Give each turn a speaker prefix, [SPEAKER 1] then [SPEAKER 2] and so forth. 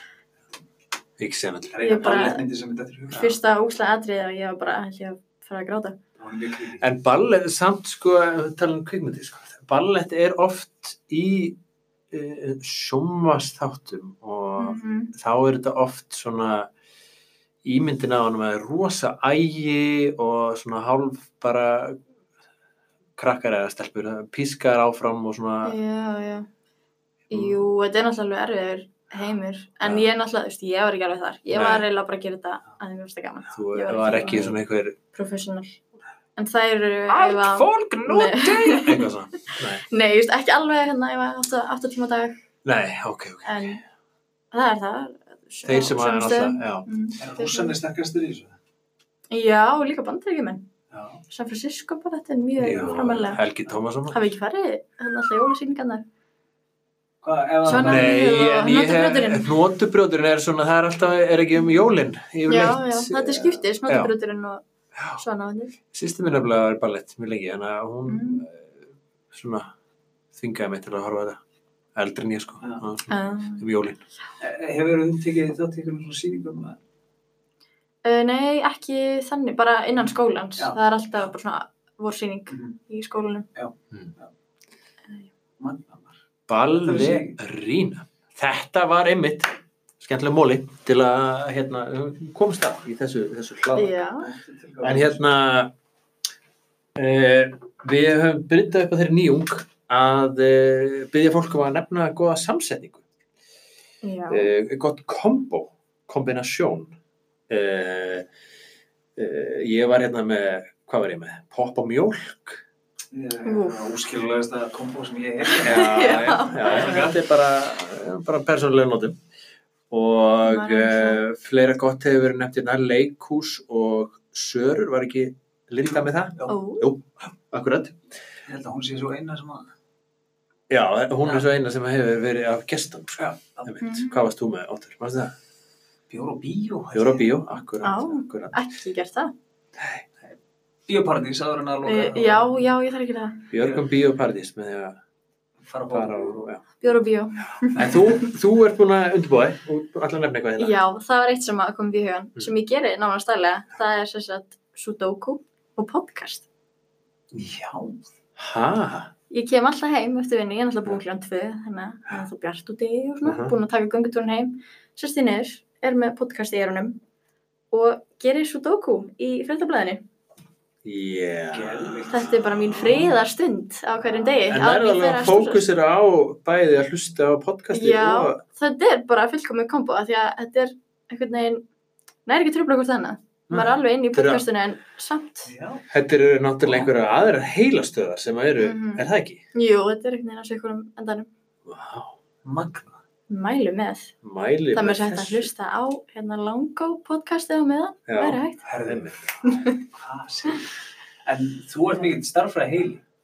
[SPEAKER 1] Ekki sem allir.
[SPEAKER 2] Það er eina
[SPEAKER 3] Ég bara-
[SPEAKER 2] ballettmyndi sem þetta er huga.
[SPEAKER 3] Fyrsta úslega atriðið og ég var bara held ég að fara að gráta.
[SPEAKER 2] Það var mjög krítið.
[SPEAKER 1] En ballett, samt sko, tala um kvikmyndi, sko. Ballett er oft í uh, sjómasþáttum og
[SPEAKER 3] Mhm.
[SPEAKER 1] þá er þetta oft svona ímyndin á hann með rosa ægi og svona hálf bara krakkar eða stelpur, pískar áfram og svona
[SPEAKER 3] Já, já.
[SPEAKER 1] Ah.
[SPEAKER 3] Jú, þetta er náttúrulega alveg erfiður heimur, en
[SPEAKER 1] Já.
[SPEAKER 3] ég náttúrulega, þú veist, ég var ekki alveg þar. Ég
[SPEAKER 1] Nei.
[SPEAKER 3] var eiginlega bara að gera þetta að því mér finnst það gaman.
[SPEAKER 1] þú
[SPEAKER 3] Ég var
[SPEAKER 1] var
[SPEAKER 3] ekki-
[SPEAKER 1] ekki svona einhver
[SPEAKER 3] professional en það eru ef
[SPEAKER 1] allt
[SPEAKER 3] að-
[SPEAKER 1] fólk noti
[SPEAKER 3] Nei.
[SPEAKER 1] eitthvað svona nei,
[SPEAKER 3] nei, just, ekki alveg hérna ég var 8, 8 tíma á dag
[SPEAKER 1] nei ok, ok
[SPEAKER 3] en það er það sjö-
[SPEAKER 1] þeir sem að
[SPEAKER 3] sömu
[SPEAKER 1] er
[SPEAKER 3] stöðum.
[SPEAKER 1] alltaf já,
[SPEAKER 3] Mm.
[SPEAKER 2] En rússan er sterkastur í þessu.
[SPEAKER 3] já, og líka bandaríkjumenn
[SPEAKER 2] Já.
[SPEAKER 3] San Francisco bara þetta er mjög
[SPEAKER 1] já,
[SPEAKER 3] framalega
[SPEAKER 1] Helgi Tómasson
[SPEAKER 3] hafi ekki farið hann alltaf jólasýningarnar
[SPEAKER 2] Hvað, ef
[SPEAKER 3] Svona-
[SPEAKER 2] að...
[SPEAKER 1] Nei, en ég
[SPEAKER 3] Hnotubrjóturinn.
[SPEAKER 1] hef Nótubrjóturinn er svona, það er alltaf, er ekki um jólin
[SPEAKER 3] já, já, þetta
[SPEAKER 1] eh,
[SPEAKER 3] er skiptið,
[SPEAKER 1] já.
[SPEAKER 3] smáttubruturinn og svona vandir
[SPEAKER 1] Sýsti minn nefnilega er ballett mjög lengi Þannig að hún
[SPEAKER 3] Mm.
[SPEAKER 1] eh, svona þingaði mig til að horfa á þetta Eldri en ég sko
[SPEAKER 2] Já.
[SPEAKER 1] Það var svona
[SPEAKER 3] uh,
[SPEAKER 1] Um jólin
[SPEAKER 2] Eh, Hefur þú tekið þátt í einhverjum svona sýningum? eða?
[SPEAKER 3] eh, nei, ekki þannig, bara innan skólans
[SPEAKER 2] Já.
[SPEAKER 3] það er alltaf bara svona vorsýning
[SPEAKER 2] Mhm.
[SPEAKER 3] í skólanum
[SPEAKER 2] Mannamar.
[SPEAKER 1] Ballerína Þetta var einmitt skemmtileg móli til að hérna, komst að í þessu, þessu hlaða
[SPEAKER 3] já,
[SPEAKER 1] En hérna uh, við höfum bryndað upp að þeirri nýjung að uh, byggja fólk um að nefna góða samsetningu
[SPEAKER 3] já
[SPEAKER 1] uh, gott kombo, kombinasjón uh, uh, ég var hérna með hvað var ég með, popp og mjólk
[SPEAKER 3] Úff.
[SPEAKER 2] Úskilulegast að kombo sem ég er.
[SPEAKER 1] já, já, já, þetta er bara, bara persónulega notum og
[SPEAKER 3] Maður er
[SPEAKER 1] uh, fleira gott hefur verið nefnt hérna leikús og sörur, var ekki Linda með það?
[SPEAKER 3] Ó,
[SPEAKER 1] Jú, akkurat
[SPEAKER 2] Ég held að hún sé svo eina sem að...
[SPEAKER 1] Já, hún
[SPEAKER 2] Já.
[SPEAKER 1] er svo eina sem hefur verið af gestum sko. Einmitt.
[SPEAKER 3] Mhm.
[SPEAKER 1] Hvað varst þú með, Óttur? Varst það?
[SPEAKER 2] Bjór og bíó. held ég.
[SPEAKER 1] Jóra bíó, akkurat,
[SPEAKER 3] Á.
[SPEAKER 1] akkurat.
[SPEAKER 3] ekki gert það
[SPEAKER 2] Bíóparadís áður en að
[SPEAKER 3] Uh,
[SPEAKER 2] loka.
[SPEAKER 3] já, já, ég þarf ekki það.
[SPEAKER 1] Björgum bíóparadís með því að
[SPEAKER 2] Fara
[SPEAKER 1] fara á
[SPEAKER 2] bóra.
[SPEAKER 1] já.
[SPEAKER 3] Bjór og bíó.
[SPEAKER 1] En þú, þú ert búin að undirbúa þig og allar nefna eitthvað hérna.
[SPEAKER 3] Já, það var eitt sem að kom við í hugan,
[SPEAKER 1] Mm.
[SPEAKER 3] sem ég geri náman stærlega. Það er sem sagt sudoku og podcast.
[SPEAKER 2] Já.
[SPEAKER 1] Hæ?
[SPEAKER 3] Ég kem alltaf heim eftir vinnu, ég er alltaf búin kljón tvö, þannig að það er þá bjart úti og svona,
[SPEAKER 1] Mhm.
[SPEAKER 3] búin að taka göngutúrin heim. Sérst í niður, er með podcast í erunum og gerir sudoku í fréttablaðinu.
[SPEAKER 1] Yeah.
[SPEAKER 3] Þetta er bara mín friðarstund á hverjum degi.
[SPEAKER 1] En
[SPEAKER 3] áður en ég fer
[SPEAKER 1] verðalega
[SPEAKER 3] að stússa.
[SPEAKER 1] fókusir á bæði að hlusta á podcasti
[SPEAKER 3] Já,
[SPEAKER 1] og
[SPEAKER 3] þetta er bara fullkomið kombo af því að þetta er einhvern veginn næri ekki tröfla hvort annað maður er alveg inn í
[SPEAKER 1] Mm. Þetta er-
[SPEAKER 3] podcastinu en samt
[SPEAKER 2] Já.
[SPEAKER 1] þetta eru náttúrulega einhverja aðra heilastöðar sem eru,
[SPEAKER 3] Mhm.
[SPEAKER 1] er það ekki?
[SPEAKER 3] jú, þetta er einhvern veginn á sig hverjum endanum
[SPEAKER 1] Vá,
[SPEAKER 2] Magna.
[SPEAKER 3] mælu með,
[SPEAKER 1] mæli
[SPEAKER 3] það með hægt að hlusta á hérna langó podcastið á meðan
[SPEAKER 1] Já.
[SPEAKER 3] væri hægt,
[SPEAKER 2] Herðið
[SPEAKER 1] Einmitt.
[SPEAKER 2] Hvað segir þú? En þú ert mikið starfræði heili.